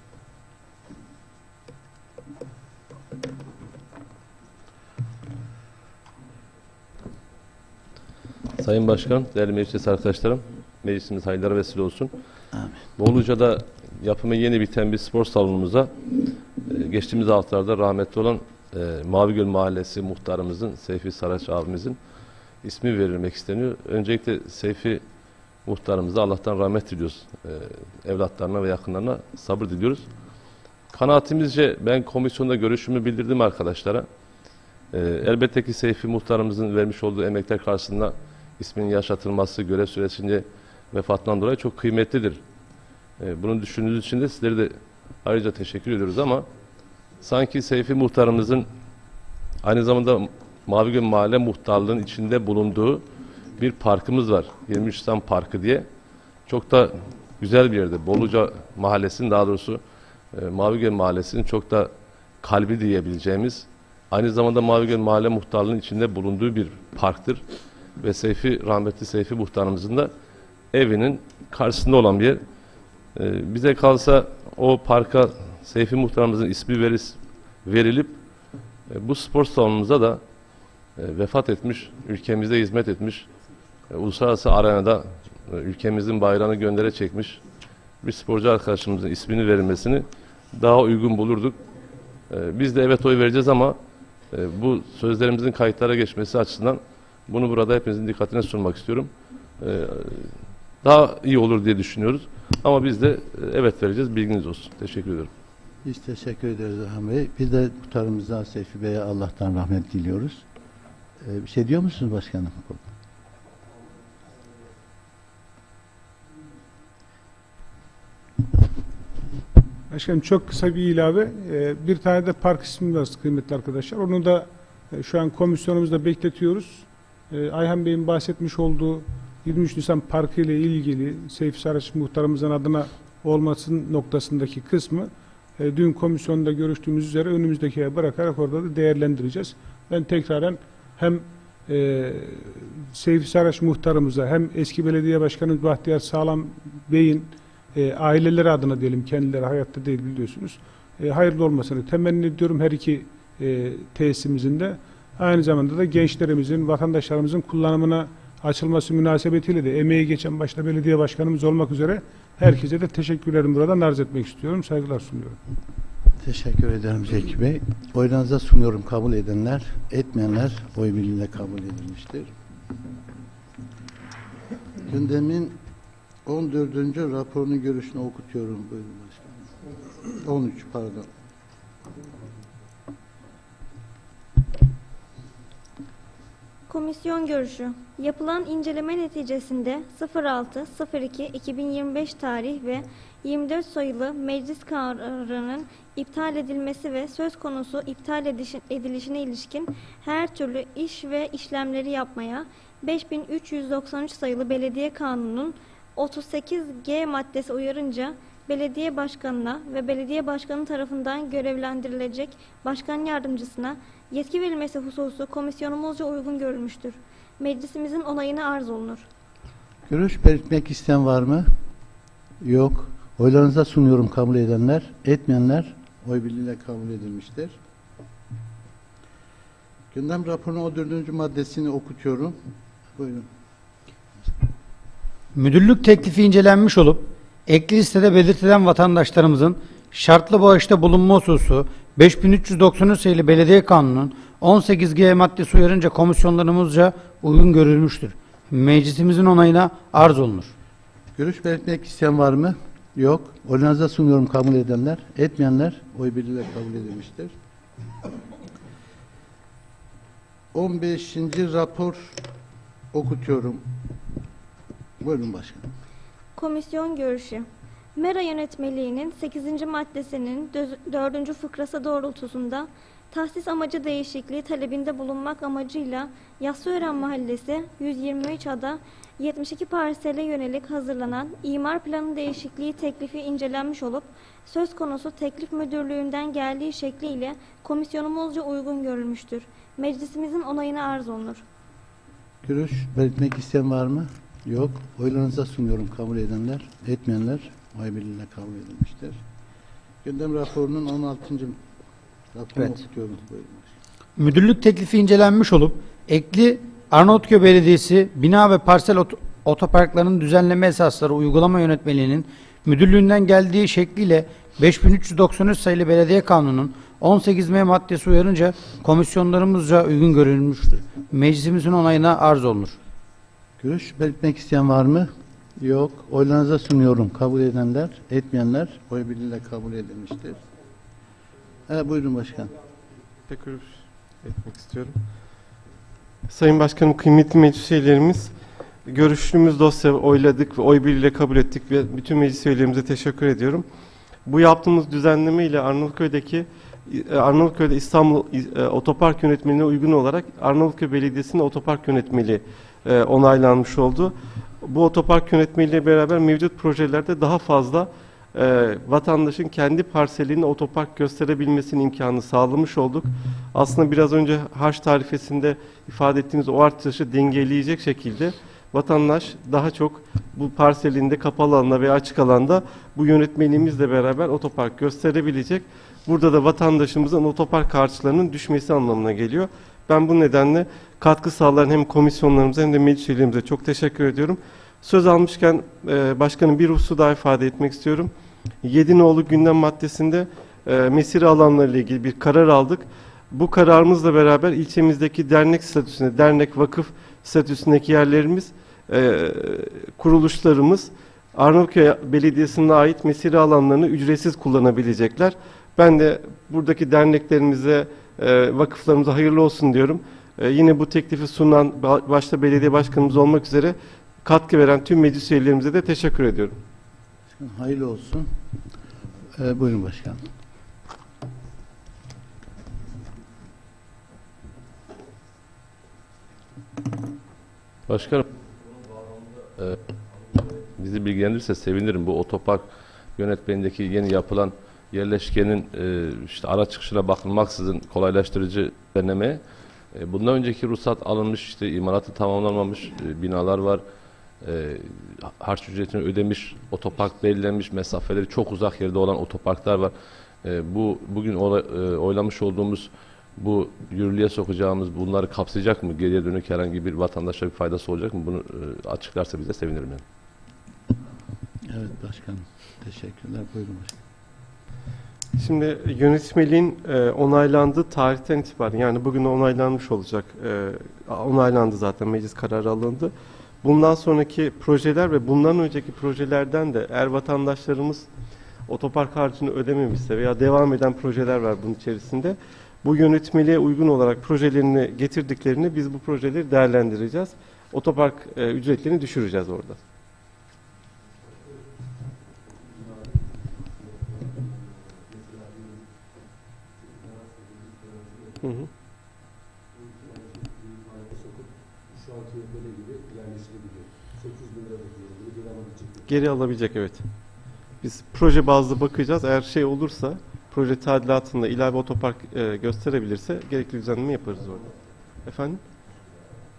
Sayın Başkan, değerli meclis arkadaşlarım, meclisimiz hayırlara vesile olsun. Boluca'da yapımı yeni biten bir spor salonumuza e, geçtiğimiz haftalarda rahmetli olan e, Mavigöl Mahallesi muhtarımızın, Seyfi Saraç abimizin ismi verilmek isteniyor. Öncelikle Seyfi muhtarımıza Allah'tan rahmet diliyoruz. E, evlatlarına ve yakınlarına sabır diliyoruz. Kanaatimizce ben komisyonda görüşümü bildirdim arkadaşlara. Ee, elbette ki Seyfi Muhtarımızın vermiş olduğu emekler karşısında isminin yaşatılması görev süresince vefatından dolayı çok kıymetlidir. E, bunu düşündüğünüz için de sizlere de ayrıca teşekkür ediyoruz ama sanki Seyfi Muhtarımızın aynı zamanda Mavigöl Mahalle Muhtarlığı'nın içinde bulunduğu bir parkımız var. 23 Nisan Parkı diye. Çok da güzel bir yerde. Boluca Mahallesi'nin daha doğrusu e, Mavigöl Mahallesi'nin çok da kalbi diyebileceğimiz aynı zamanda Mavigöl Mahalle Muhtarlığı'nın içinde bulunduğu bir parktır. Ve Seyfi, rahmetli Seyfi Muhtarımızın da evinin karşısında olan bir yer. E, bize kalsa o parka Seyfi Muhtarımızın ismi verilip e, bu spor salonumuza da vefat etmiş, ülkemize hizmet etmiş, e, uluslararası arenada e, ülkemizin bayrağını göndere çekmiş bir sporcu arkadaşımızın ismini verilmesini daha uygun bulurduk. E, Biz de evet oy vereceğiz ama e, bu sözlerimizin kayıtlara geçmesi açısından bunu burada hepinizin dikkatine sunmak istiyorum. E, Daha iyi olur diye düşünüyoruz. Ama biz de e, evet vereceğiz. Bilginiz olsun. Teşekkür ederim. Biz teşekkür ederiz Orhan Bey. Biz de muhtarımıza Seyfi Bey'e Allah'tan rahmet diliyoruz. Ee, bir şey diyor musunuz başkanım? Başkanım çok kısa bir ilave. Ee, Bir tane de park ismi var kıymetli arkadaşlar. Onu da e, şu an komisyonumuzda bekletiyoruz. Ee, Ayhan Bey'in bahsetmiş olduğu 23 Nisan Parkı ile ilgili Seyfi Saraç muhtarımızın adına olmasının noktasındaki kısmı e, dün komisyonda görüştüğümüz üzere önümüzdeki bırakarak orada da değerlendireceğiz. Ben tekraren hem e, Seyfi Saraç muhtarımıza hem eski belediye başkanı Bahtiyar Sağlam Bey'in e, aileleri adına diyelim kendileri hayatta değil biliyorsunuz. E, hayırlı olmasını temenni ediyorum her iki e, tesisimizin de. Aynı zamanda da gençlerimizin, vatandaşlarımızın kullanımına açılması münasebetiyle de emeği geçen başta belediye başkanımız olmak üzere herkese de teşekkürlerimi buradan arz etmek istiyorum. Saygılar sunuyorum. Teşekkür ederim Zeki Bey. Oylarınıza sunuyorum. Kabul edenler, etmeyenler oy birliğiyle kabul edilmiştir. Gündemin 14. raporunu görüşünü okutuyorum. Buyurun başkanım. 13 pardon. Komisyon görüşü. Yapılan inceleme neticesinde 06.02.2025 tarih ve 24 sayılı meclis kararının iptal edilmesi ve söz konusu iptal edilişine ilişkin her türlü iş ve işlemleri yapmaya 5393 sayılı belediye kanunun 38G maddesi uyarınca belediye başkanına ve belediye başkanı tarafından görevlendirilecek başkan yardımcısına yetki verilmesi hususu komisyonumuzca uygun görülmüştür. Meclisimizin onayına arz olunur. Görüş belirtmek isteyen var mı? Yok. Oylarınıza sunuyorum kabul edenler, etmeyenler oy birliğiyle kabul edilmiştir. Gündem raporunun o dördüncü maddesini okutuyorum. Buyurun. Müdürlük teklifi incelenmiş olup ekli listede belirtilen vatandaşlarımızın şartlı bağışta bulunma hususu 5393 sayılı belediye kanunun 18G maddesi uyarınca komisyonlarımızca uygun görülmüştür. Meclisimizin onayına arz olunur. Görüş belirtmek isteyen var mı? Yok. Oylarınıza sunuyorum kabul edenler, etmeyenler oy birliğiyle kabul edilmiştir. 15. rapor okutuyorum. Buyurun başkanım. Komisyon görüşü. Mera yönetmeliğinin 8. maddesinin 4. fıkrası doğrultusunda tahsis amacı değişikliği talebinde bulunmak amacıyla Yassıören Mahallesi 123 ada 72 parsele yönelik hazırlanan imar planı değişikliği teklifi incelenmiş olup söz konusu teklif müdürlüğünden geldiği şekliyle komisyonumuzca uygun görülmüştür. Meclisimizin onayına arz olunur. Görüş belirtmek isteyen var mı? Yok. Oylarınıza sunuyorum kabul edenler, etmeyenler oy birliğiyle kabul edilmiştir. Gündem raporunun 16. raporunu Evet. Buyurun. Müdürlük teklifi incelenmiş olup ekli Arnavutköy Belediyesi bina ve parsel ot- otoparklarının düzenleme esasları uygulama yönetmeliğinin müdürlüğünden geldiği şekliyle 5393 sayılı belediye kanunun 18M maddesi uyarınca komisyonlarımızca uygun görülmüştür. Meclisimizin onayına arz olunur. Görüş belirtmek isteyen var mı? Yok. Oylarınıza sunuyorum. Kabul edenler, etmeyenler oy birliğiyle kabul edilmiştir. Evet, buyurun başkan. Teşekkür etmek istiyorum. Sayın Başkanım, kıymetli meclis üyelerimiz, görüştüğümüz dosya oyladık ve oy birliğiyle kabul ettik ve bütün meclis üyelerimize teşekkür ediyorum. Bu yaptığımız düzenleme ile Arnavutköy'deki e, Arnavutköy'de İstanbul e, Otopark Yönetmeliğine uygun olarak Arnavutköy Belediyesi'nin otopark yönetmeliği e, onaylanmış oldu. Bu otopark yönetmeliğiyle beraber mevcut projelerde daha fazla e, vatandaşın kendi parselini otopark gösterebilmesinin imkanı sağlamış olduk. Aslında biraz önce harç tarifesinde ifade ettiğimiz o artışı dengeleyecek şekilde vatandaş daha çok bu parselinde kapalı alanda veya açık alanda bu yönetmeliğimizle beraber otopark gösterebilecek. Burada da vatandaşımızın otopark harçlarının düşmesi anlamına geliyor. Ben bu nedenle katkı sağlayan hem komisyonlarımıza hem de meclis üyelerimize çok teşekkür ediyorum. Söz almışken e, başkanım bir hususu daha ifade etmek istiyorum. 7 nolu gündem maddesinde e, mesire alanları ilgili bir karar aldık. Bu kararımızla beraber ilçemizdeki dernek statüsünde, dernek vakıf statüsündeki yerlerimiz, e, kuruluşlarımız Arnavutköy Belediyesi'ne ait mesire alanlarını ücretsiz kullanabilecekler. Ben de buradaki derneklerimize, e, vakıflarımıza hayırlı olsun diyorum. E, yine bu teklifi sunan ba- başta belediye başkanımız olmak üzere katkı veren tüm meclis üyelerimize de teşekkür ediyorum. Hayırlı olsun. Ee, buyurun başkanım. Başkanım, e, bizi bilgilendirirse sevinirim. Bu otopark yönetmenindeki yeni yapılan yerleşkenin e, işte ara çıkışına bakılmaksızın kolaylaştırıcı deneme. E, bundan önceki ruhsat alınmış, işte imalatı tamamlanmamış e, binalar var. E, harç ücretini ödemiş, otopark belirlenmiş, mesafeleri çok uzak yerde olan otoparklar var. Bu bugün oylamış olduğumuz bu yürürlüğe sokacağımız bunları kapsayacak mı? Geriye dönük herhangi bir vatandaşa bir faydası olacak mı? Bunu açıklarsa bize sevinirim yani. Evet başkanım. Teşekkürler. Buyurun başkanım. Şimdi yönetmeliğin e, onaylandığı tarihten itibaren yani bugün onaylanmış olacak. E, onaylandı zaten meclis kararı alındı. Bundan sonraki projeler ve bundan önceki projelerden de eğer vatandaşlarımız otopark harcını ödememişse veya devam eden projeler var bunun içerisinde. Bu yönetmeliğe uygun olarak projelerini getirdiklerini biz bu projeleri değerlendireceğiz. Otopark e, ücretlerini düşüreceğiz orada. Hı hı. Geri alabilecek evet. Biz proje bazlı bakacağız. Eğer şey olursa proje tadilatında ilave otopark e, gösterebilirse gerekli düzenleme yaparız orada. Efendim?